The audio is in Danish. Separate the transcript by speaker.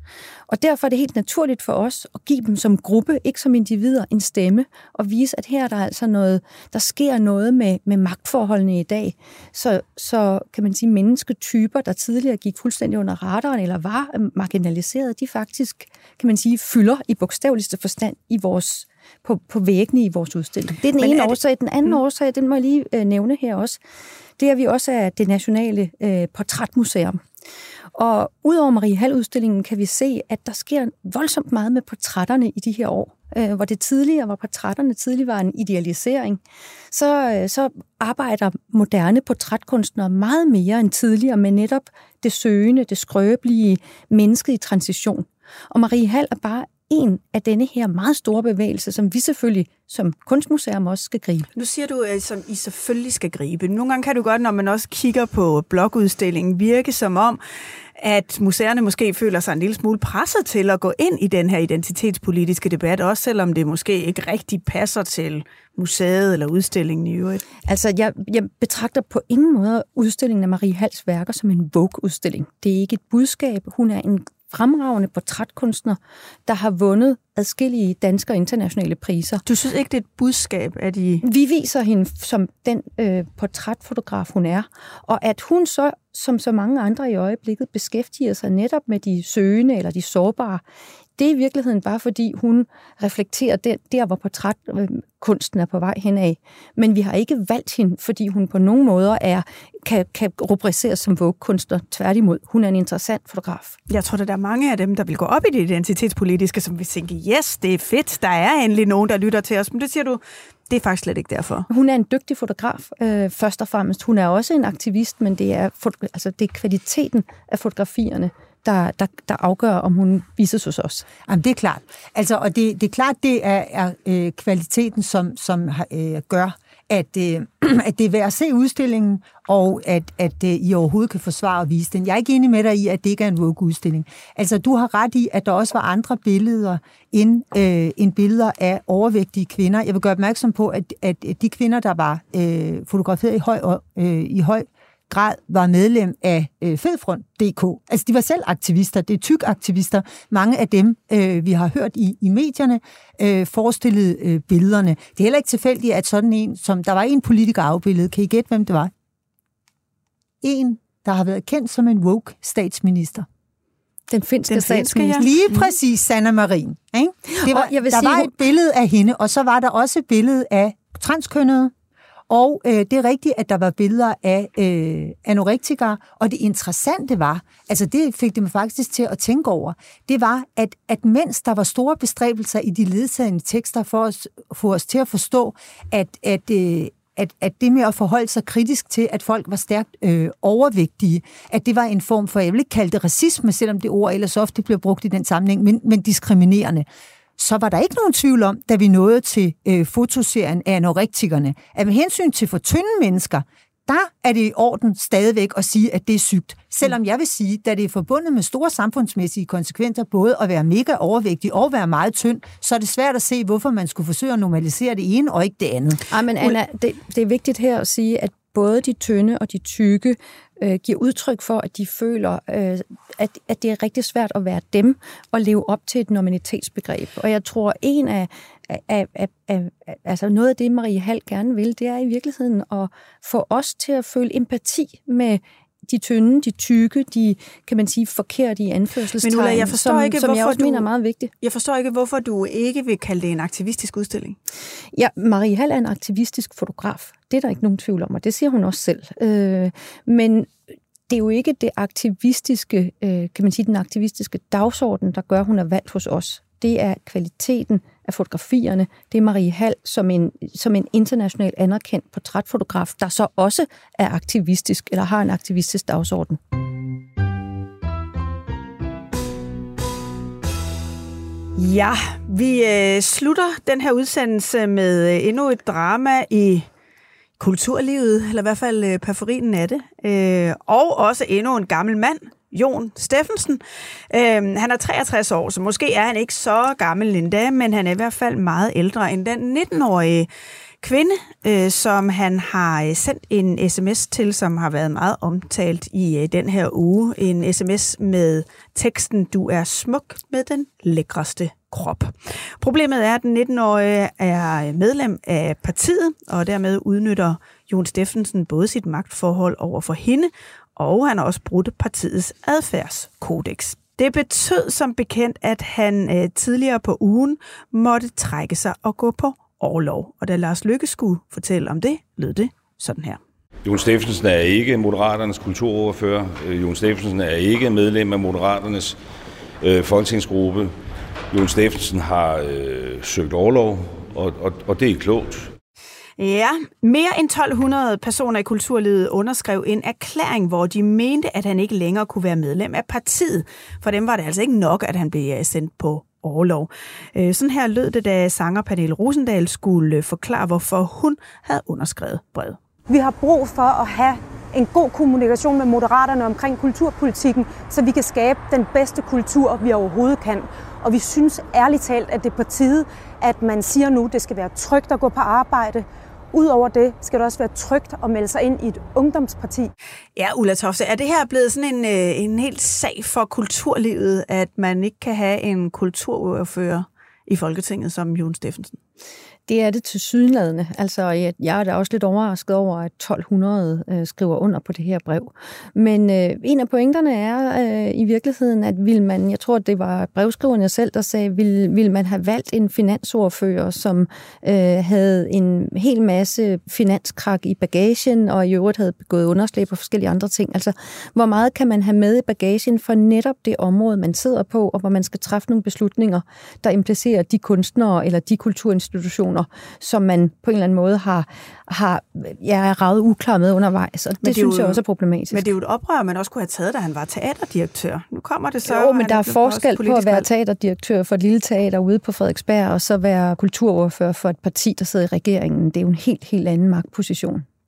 Speaker 1: Og derfor er det helt naturligt for os at give dem som gruppe, ikke som individer, en stemme, og vise, at her er der altså noget, der sker noget med, med magtforholdene i dag. Så, så kan man sige, mennesketyper, der tidligere gik fuldstændig under radaren eller var marginaliseret, de faktisk, kan man sige, fylder i bogstaveligste forstand i vores på, på væggene i vores udstilling. Det er den Men ene er det... årsag. Den anden mm. årsag, den må jeg lige øh, nævne her også, det er, at vi også er det nationale øh, portrætmuseum. Og udover Marie Hall-udstillingen kan vi se, at der sker voldsomt meget med portrætterne i de her år. Øh, hvor det tidligere var portrætterne tidligere var en idealisering, så, øh, så arbejder moderne portrætkunstnere meget mere end tidligere med netop det søgende, det skrøbelige menneske i transition. Og Marie Hall er bare en af denne her meget store bevægelse, som vi selvfølgelig som kunstmuseum også skal gribe.
Speaker 2: Nu siger du, at som I selvfølgelig skal gribe. Nogle gange kan du godt, når man også kigger på blogudstillingen, virke som om, at museerne måske føler sig en lille smule presset til at gå ind i den her identitetspolitiske debat, også selvom det måske ikke rigtig passer til museet eller udstillingen i øvrigt?
Speaker 1: Altså, jeg, jeg betragter på ingen måde udstillingen af Marie Hals værker som en Vogue-udstilling. Det er ikke et budskab. Hun er en fremragende portrætkunstner, der har vundet adskillige danske og internationale priser.
Speaker 2: Du synes ikke, det er et budskab, at I...
Speaker 1: Vi viser hende som den øh, portrætfotograf, hun er. Og at hun så, som så mange andre i øjeblikket, beskæftiger sig netop med de søgende eller de sårbare, det er i virkeligheden bare fordi, hun reflekterer der, der hvor portrætkunsten er på vej henad. Men vi har ikke valgt hende, fordi hun på nogen måder er, kan, kan rubriceres som vogue-kunstner. Tværtimod, hun er en interessant fotograf.
Speaker 2: Jeg tror, at der er mange af dem, der vil gå op i det identitetspolitiske, som vil tænke, yes, det er fedt, der er endelig nogen, der lytter til os. Men det siger du, det er faktisk slet ikke derfor.
Speaker 1: Hun er en dygtig fotograf, øh, først og fremmest. Hun er også en aktivist, men det er, altså, det er kvaliteten af fotografierne, der, der, der afgør, om hun vises hos os.
Speaker 3: Jamen, det er klart. Altså, og det, det er klart, det er, er øh, kvaliteten, som, som øh, gør, at, øh, at det er værd at se udstillingen, og at, at øh, I overhovedet kan forsvare og vise den. Jeg er ikke enig med dig i, at det ikke er en Vogue-udstilling. Altså, du har ret i, at der også var andre billeder end, øh, end billeder af overvægtige kvinder. Jeg vil gøre opmærksom på, at, at de kvinder, der var øh, fotograferet i høj, øh, i høj grad var medlem af øh, Fedfront.dk. Altså, de var selv aktivister. Det er tyk-aktivister. Mange af dem, øh, vi har hørt i, i medierne, øh, forestillede øh, billederne. Det er heller ikke tilfældigt, at sådan en, som der var en politiker afbildet. Kan I gætte, hvem det var? En, der har været kendt som en woke statsminister.
Speaker 1: Den finske Den statsminister.
Speaker 3: Lige mm. præcis, Sanna Marin. Ikke? Det var, jeg vil der sige, var et billede af hende, og så var der også et billede af transkønnede, og øh, det er rigtigt, at der var billeder af øh, anorektikere, og det interessante var, altså det fik det mig faktisk til at tænke over, det var, at, at mens der var store bestræbelser i de ledsagende tekster for at få os til at forstå, at, at øh, at, at det med at forholde sig kritisk til, at folk var stærkt øh, overvægtige, at det var en form for, jeg vil ikke kalde det racisme, selvom det ord ellers ofte bliver brugt i den sammenhæng, men, men diskriminerende så var der ikke nogen tvivl om, da vi nåede til øh, fotoserien af anorektikerne, at med hensyn til for tynde mennesker, der er det i orden stadigvæk at sige, at det er sygt. Selvom jeg vil sige, da det er forbundet med store samfundsmæssige konsekvenser, både at være mega overvægtig og være meget tynd, så er det svært at se, hvorfor man skulle forsøge at normalisere det ene og ikke det andet.
Speaker 1: Ej, men Anna, det, det er vigtigt her at sige, at både de tynde og de tykke øh, giver udtryk for, at de føler, øh, at, at det er rigtig svært at være dem og leve op til et normalitetsbegreb. Og jeg tror, en af, af, af, af, af altså noget af det, Marie Hall gerne vil, det er i virkeligheden at få os til at føle empati med de tynde, de tykke, de, kan man sige, forkerte i anførselstegn,
Speaker 2: Men Ulla, jeg forstår
Speaker 1: som,
Speaker 2: ikke,
Speaker 1: som jeg også
Speaker 2: du,
Speaker 1: mener er meget vigtigt.
Speaker 2: Jeg forstår ikke, hvorfor du ikke vil kalde det en aktivistisk udstilling.
Speaker 1: Ja, Marie Hall er en aktivistisk fotograf. Det er der ikke nogen tvivl om, og det siger hun også selv. Øh, men det er jo ikke det aktivistiske, øh, kan man sige, den aktivistiske dagsorden, der gør, at hun er valgt hos os. Det er kvaliteten af fotografierne. Det er Marie Hall som en, som en international anerkendt portrætfotograf, der så også er aktivistisk, eller har en aktivistisk dagsorden.
Speaker 2: Ja, vi øh, slutter den her udsendelse med øh, endnu et drama i kulturlivet, eller i hvert fald øh, perforinen af det. Øh, og også endnu en gammel mand, Jon Steffensen. Øhm, han er 63 år, så måske er han ikke så gammel endda, men han er i hvert fald meget ældre end den 19-årige kvinde, øh, som han har øh, sendt en sms til, som har været meget omtalt i øh, den her uge. En sms med teksten, du er smuk med den lækreste krop. Problemet er, at den 19-årige er øh, medlem af partiet, og dermed udnytter Jon Steffensen både sit magtforhold over for hende, og han har også brudt partiets adfærdskodex. Det betød som bekendt, at han øh, tidligere på ugen måtte trække sig og gå på overlov. Og da Lars Lykke skulle fortælle om det, lød det sådan her.
Speaker 4: Jon Steffensen er ikke Moderaternes kulturoverfører. Øh, Jon Steffensen er ikke medlem af Moderaternes øh, folketingsgruppe. Jon Steffensen har øh, søgt overlov, og, og, og det er klogt.
Speaker 2: Ja, mere end 1200 personer i kulturlivet underskrev en erklæring, hvor de mente, at han ikke længere kunne være medlem af partiet. For dem var det altså ikke nok, at han blev øh, sendt på overlov. Øh, sådan her lød det, da sanger Pernille Rosendal skulle øh, forklare, hvorfor hun havde underskrevet brevet.
Speaker 5: Vi har brug for at have en god kommunikation med moderaterne omkring kulturpolitikken, så vi kan skabe den bedste kultur, vi overhovedet kan. Og vi synes ærligt talt, at det er på tide, at man siger nu, at det skal være trygt at gå på arbejde, Udover det skal det også være trygt at melde sig ind i et ungdomsparti.
Speaker 2: Ja, Ulla Tofte, er det her blevet sådan en, øh, en helt sag for kulturlivet, at man ikke kan have en kulturordfører i Folketinget som Jon Steffensen?
Speaker 1: Det er det til sydenladende. Altså, jeg, jeg er da også lidt overrasket over, at 1200 øh, skriver under på det her brev. Men øh, en af pointerne er øh, i virkeligheden, at vil man, jeg tror, det var brevskriverne selv, der sagde, vil, vil man have valgt en finansordfører, som øh, havde en hel masse finanskrak i bagagen, og i øvrigt havde begået underslæb og forskellige andre ting. Altså, hvor meget kan man have med i bagagen for netop det område, man sidder på, og hvor man skal træffe nogle beslutninger, der implicerer de kunstnere eller de kulturinstitutioner, relationer, som man på en eller anden måde har, har ja, ravet uklar med undervejs, og det, det synes jo, jeg også er problematisk.
Speaker 2: Men det er jo et oprør, man også kunne have taget, da han var teaterdirektør. Nu kommer det så...
Speaker 1: Jo, men der er forskel på at være teaterdirektør for et lille teater ude på Frederiksberg, og så være kulturordfører for et parti, der sidder i regeringen. Det er jo en helt, helt anden magtposition.